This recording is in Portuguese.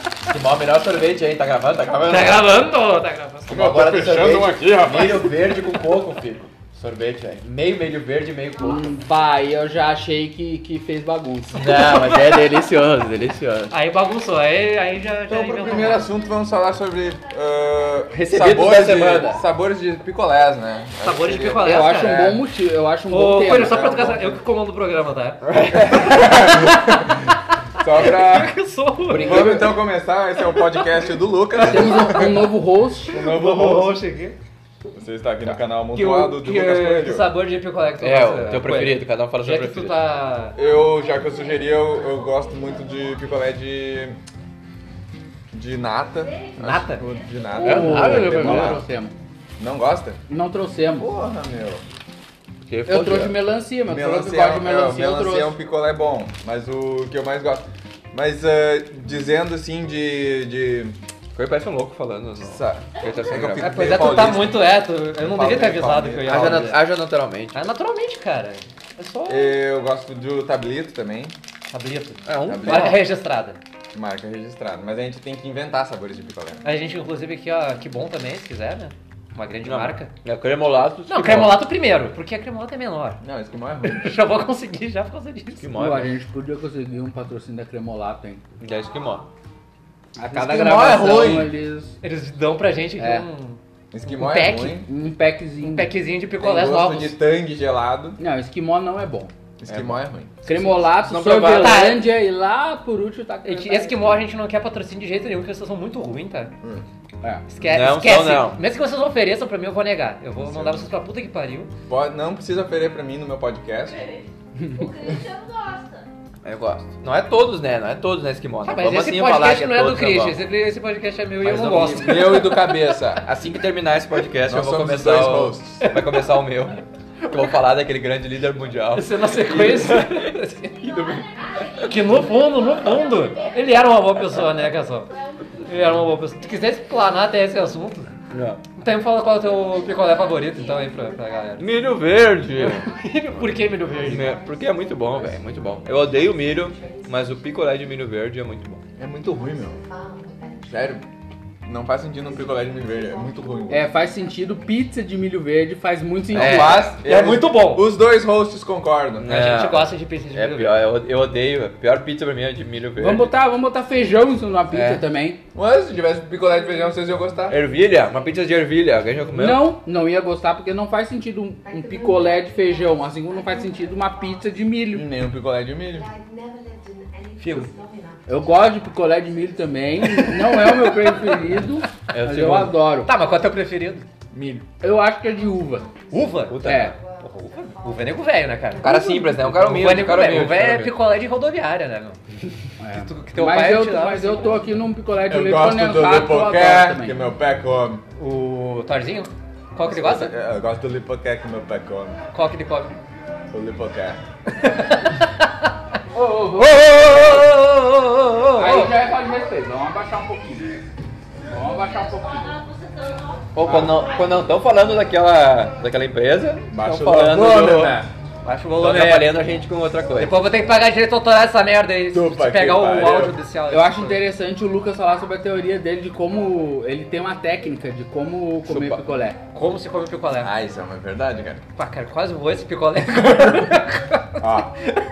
Esquimó, melhor sorvete aí. Tá gravando? Tá gravando? Tá gravando? Tá gravando. Esquimó, agora tem fechando sorvete. um aqui, rapaz. Milho verde com coco, filho. Sorvete, velho. Meio milho verde, meio coco. Hum, Bah, eu já achei que, que fez bagunça. Não, mas é delicioso, delicioso. Aí bagunçou, aí, aí já. já Então, pro inventou. primeiro assunto, vamos falar sobre ah, Recebidos sabores da de- semana. sabores de picolés, né? Acho Sabores que seria- de picolé. Eu acho um cara. bom motivo, eu acho um é. Ô, bom tema. Coelho, só pra tu né? casar, eu que comando o programa, tá? Só pra... Eu sou. Vamos então começar, esse é o podcast do Lucas. Temos um, um novo host. O novo host aqui. Você está aqui no canal Que, Amontoado o- do que, é Lucas que Coelho. sabor de picolé que tu É, gosta, o teu Coelho? preferido, cada um fala o Já seu que tu preferido. tá. Eu, já que eu sugeri, eu, eu gosto muito de picolé de... De nata. Nata? Acho- De nata. Não, É nada, né, meu não irmão. trouxemos. Não gosta? Não trouxemos. Porra, meu. Porque Eu fodeu. trouxe melancia, mas trouxe Melancia, é, gosto um- de melancia, é, eu melancia é um trouxe. picolé bom, mas o que eu mais gosto. Mas eh, dizendo assim de. de Coelho parece um louco falando. não. sa- Ele tá sem É que eu graça. fico- É, pois é, tu tá Paulista. muito é, tu- eu não devia ter Paulista. avisado que eu ia. Haja lá. nat- Haja naturalmente. Ah, naturalmente, cara. É só. eu gosto do tablito também, Tablito. É um Tablito. Marca registrada. marca registrada. Mas a gente tem que inventar sabores de picolé. A gente, inclusive, aqui, ó, que bom também, se quiser, né? Uma grande Não. marca. É cremolato. Não, cremolato primeiro, porque a cremolato é menor. Não, esquimó é ruim. Já vou conseguir já por causa disso. Esquimó. Pô, a gente podia conseguir um patrocínio da Cremolato, hein? Já esquimó. A Esquimó cada é gravação ruim. eles... Eles dão pra gente aqui É. um Esquimó Um é pack. ruim. Um packzinho. um packzinho de Tem picolés gosto novos. de tangue gelado. Não, esquimó não é bom. Esquimó é, ruim. Cremolato, não provar- Sorvelândia e lá por último tá E que Esquimó a gente não quer patrocínio de jeito nenhum, porque vocês são muito ruins, tá? É. Esquece, Não, esquece. não, não. Mesmo que vocês ofereçam pra mim, eu vou negar. Eu vou mandar vocês pra puta que pariu. Pode- não precisa oferecer pra mim no meu podcast. O Cristiano gosta. Eu gosto. Não é todos, né? Não é todos, né, esquimó? Ah, Não mas vamos esse assim falar que podcast não é do todos, tá Christian, bom. esse, esse podcast é meu e eu Mas não não gosto. Meu e do cabeça. Assim que terminar esse podcast, Nós eu vou somos os começar dois o... hosts. Vai começar o meu. Eu vou falar daquele grande líder mundial. Essa é na sequência. que no fundo, no fundo, ele era uma boa pessoa, né, Cassol? Ele era uma boa pessoa. Se quiser explanar até esse assunto, Não. então fala qual é o teu picolé favorito, então, aí pra, pra galera. Milho verde. Por que milho verde? Me- Porque é muito bom, velho. Muito bom. Eu odeio milho, mas o picolé de milho verde é muito bom. É muito ruim, meu. Sério? Não faz sentido um picolé de milho verde, é muito ruim. É, faz sentido, pizza de milho verde faz muito sentido. Não É. faz. E é muito bom. Os dois hosts concordam. Né? A É. gente gosta de pizza de É milho pior, eu, eu odeio. A pior pizza pra mim é de milho verde. Vamos botar, vamos botar feijão em cima de uma pizza É. também. Mas se tivesse picolé de feijão, vocês iam gostar. Ervilha? Uma pizza de ervilha. Alguém já comeu? Não, não ia gostar porque não faz sentido um, um picolé de feijão, assim como não faz sentido uma pizza de E milho. nem um picolé de milho. Figo. Eu gosto de picolé de milho também, não é o meu preferido, É o mas segundo. eu adoro. Tá, mas qual é o teu preferido? Milho. Eu acho que é de uva. Uva? Puta. É. Porra, uva? Uva é nego velho, né, cara? Um cara simples, né? Um cara humilde. Uva é um nego cara velho. humilde, Uva um cara é humilde. picolé de rodoviária, né, meu? É. tu- que teu mas pai eu, te dava, mas eu tô aqui num picolé de Eu leite gosto do condensado que é eu adoro lipoqué, que também. meu pé come. O Thorzinho? Qual que ele gosta? É, Eu gosto do lipoqué que meu pé come. Qual que ele come? O lipoqué. Ô, ô, ô, Ô, ô, ô, ô, ô, ô, ô, ô, Aí ô. já é falta de respeito, vamos abaixar um pouquinho. Vamos abaixar um pouquinho. Pô, quando não- quando não estão falando daquela, daquela empresa, Baixa estão o falando volume, do... né? Baixa o Estão volume aí. atrapalhando a gente com outra coisa. Depois eu vou ter que pagar direito autoral essa merda aí. Se Tupa se que pegar o pariu. áudio desse áudio. Eu acho interessante o Lucas falar sobre a teoria dele de como ele tem uma técnica de como comer Chupa. picolé. Como se come picolé. Ah, isso é uma verdade, cara. Pá, cara, quase voou esse picolé. Ó,